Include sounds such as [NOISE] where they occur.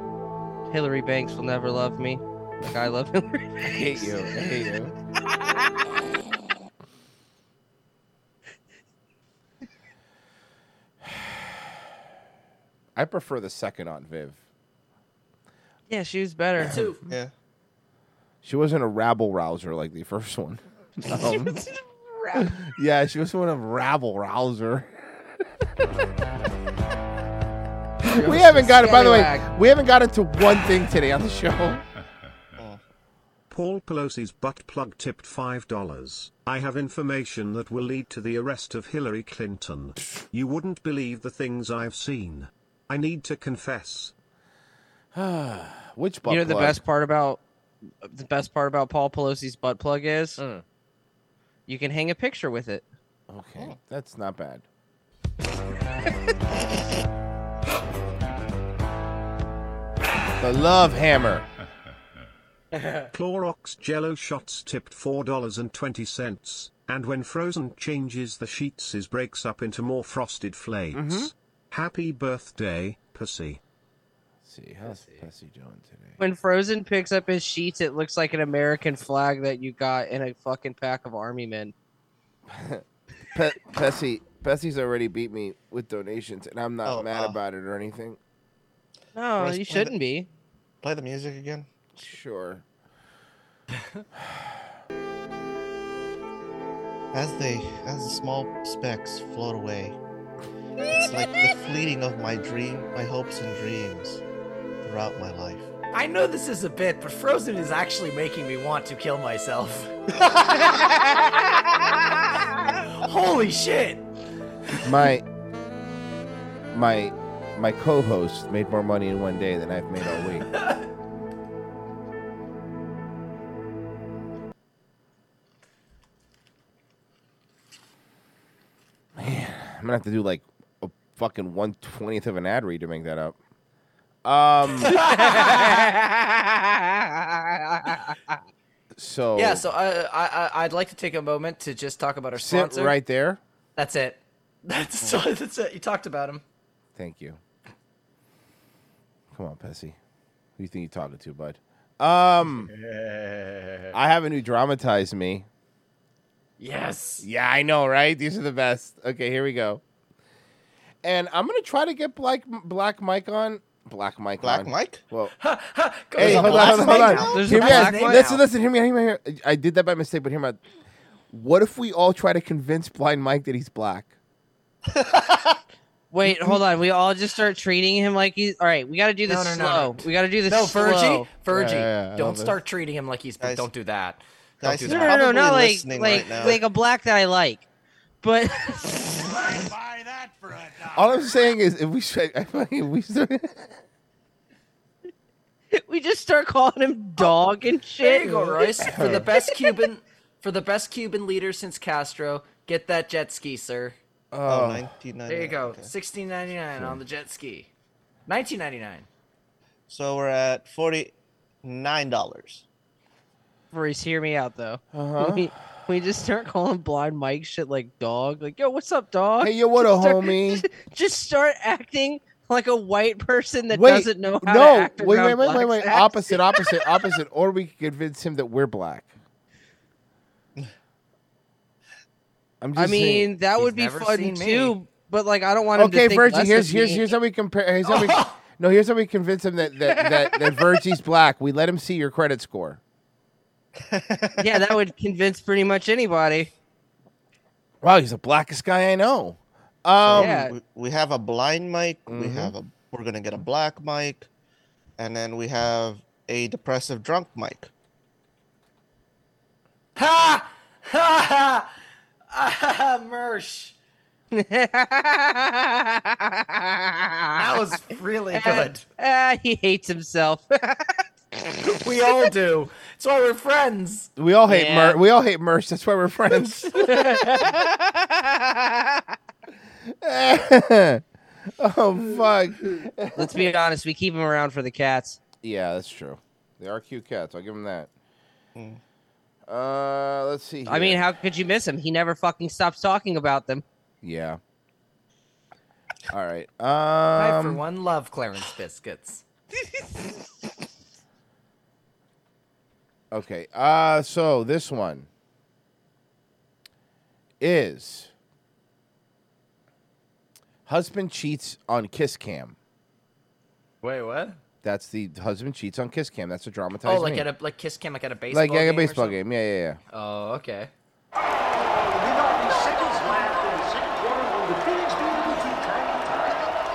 Hillary Banks will never love me. Like I love Hillary. I hate you. I hate you. I prefer the second Aunt Viv. [LAUGHS] yeah, she was better. Yeah. She wasn't a rabble rouser like the first one. Um, yeah, she was one of rabble rouser. we haven't got it. By the way, Scallywag. we haven't gotten to one thing today on the show. Paul Pelosi's butt plug tipped $5. I have information that will lead to the arrest of Hillary Clinton. You wouldn't believe the things I've seen. I need to confess. Which butt you know the plug? best part about the best part about Paul Pelosi's butt plug is Mm. you can hang a picture with it. Okay, that's not bad. the love hammer. [LAUGHS] Clorox Jello shots tipped $4.20, and when frozen changes the sheets is breaks up into more frosted flakes. Mm-hmm. Happy birthday, pussy. see, how's Pessy doing today? When Frozen picks up his sheets, it looks like an American flag that you got in a fucking pack of army men. Pe- Pessy, Pessy's already beat me with donations, and I'm not Oh, mad wow. about it or anything. No, Where's- you where's shouldn't be. Play the music again. Sure. As they, as the small specks float away, it's like [LAUGHS] the fleeting of my dream, my hopes and dreams throughout my life. [LAUGHS] I know this is a bit, but Frozen is actually making me want to kill myself. [LAUGHS] Holy shit! My, my, my co-host made more money in one day than I've made all week. Man, I'm gonna have to do like a fucking one twentieth of an ad read to make that up. [LAUGHS] Um. so Yeah, so I, I, I- I'd like to take a moment to just talk about our sit sponsor. right there. Oh. That's it. [LAUGHS] That's, that's it. You talked about him. Thank you. Come on, Pessy. Who you think you talking to, bud? Um, I haven't who dramatized me. Yes. Yeah, I know, right? These are the best. Okay, here we go. And I'm gonna try to get Black Black Mike on. Black Mike Black on. Mike? Well, Go hey, to hold on, Black hold on, hold on. Snake now. There's Hear a me Black out. Snake Listen, now. listen. Hear me out. Hear me out. I did that by mistake, but hear me out. What if we all try to convince Blind Mike that he's black? Wait, hold on. We all just start treating him like he's all right. We got to do this No, no, no, slow. no. We got to do this No, slow. Virgie, Virgie, Yeah, yeah, yeah, I love don't it. start treating him like he's. Guys- don't do that. Don't Guys, do he's No, that. no, no, probably not like listening like right now. like a black that I like, but [LAUGHS] I'd buy that for a dollar. All I'm saying is, if we, try- [LAUGHS] I fucking- if we start- [LAUGHS] we just start calling him dog and shit. [LAUGHS] There you go, Royce. For the best [LAUGHS] Cuban, for the best Cuban leader since Castro, get that jet ski, sir. Oh, Oh. 1999. There you go. okay. Sixteen ninety nine on the jet ski. Nineteen ninety nine. So we're at forty-nine dollars. Maurice, hear me out though. Uh-huh. We, we just start calling blind Mike shit like dog. Like, yo, what's up, dog? Hey, yo, what a Just start- homie. [LAUGHS] Just start acting like a white person that Wait, doesn't know how no, to act wait, wait, around wait, wait, blacks wait. acts. [LAUGHS] Opposite, opposite, opposite. Or we could convince him that we're black. I'm I just saying. mean, that would be never fun seen me. too. But like, I don't want him to Okay, think Virgie. less Here's of here's me. here's how we compare. Here's [LAUGHS] how we, no, here's how we convince him that that that, that Virgie's black. We let him see your credit score. [LAUGHS] yeah, that would convince pretty much anybody. Wow, he's the blackest guy I know. Um, Yeah. we, we have a blind mic. We Mhm. have a. We're gonna get a black mic, and then we have a depressive drunk mic. Ha! Ha! Ha! Ah, [LAUGHS] Mersh. That that was really good. Eh, he hates himself. [LAUGHS] We all do. That's why we're [LAUGHS] friends. We all hate Yeah. Mer- we all hate Mersh. That's why we're [LAUGHS] friends. [LAUGHS] oh fuck. Let's be honest, we keep him around for the cats. Yeah, that's true. They are cute cats. I'll give them that. Mm. Uh, let's see. I mean, here. how could you miss him? He never fucking stops talking about them. yeah. All right. Time for Um, one love, Clarence Biscuits. okay. Uh, so this one is husband cheats on kiss cam. Wait, what? That's the husband cheats on kiss cam. That's a dramatized. Oh, like meme. at a like kiss cam, like at a baseball like yeah, game like or a baseball something? game. Yeah, yeah, yeah. Oh, okay.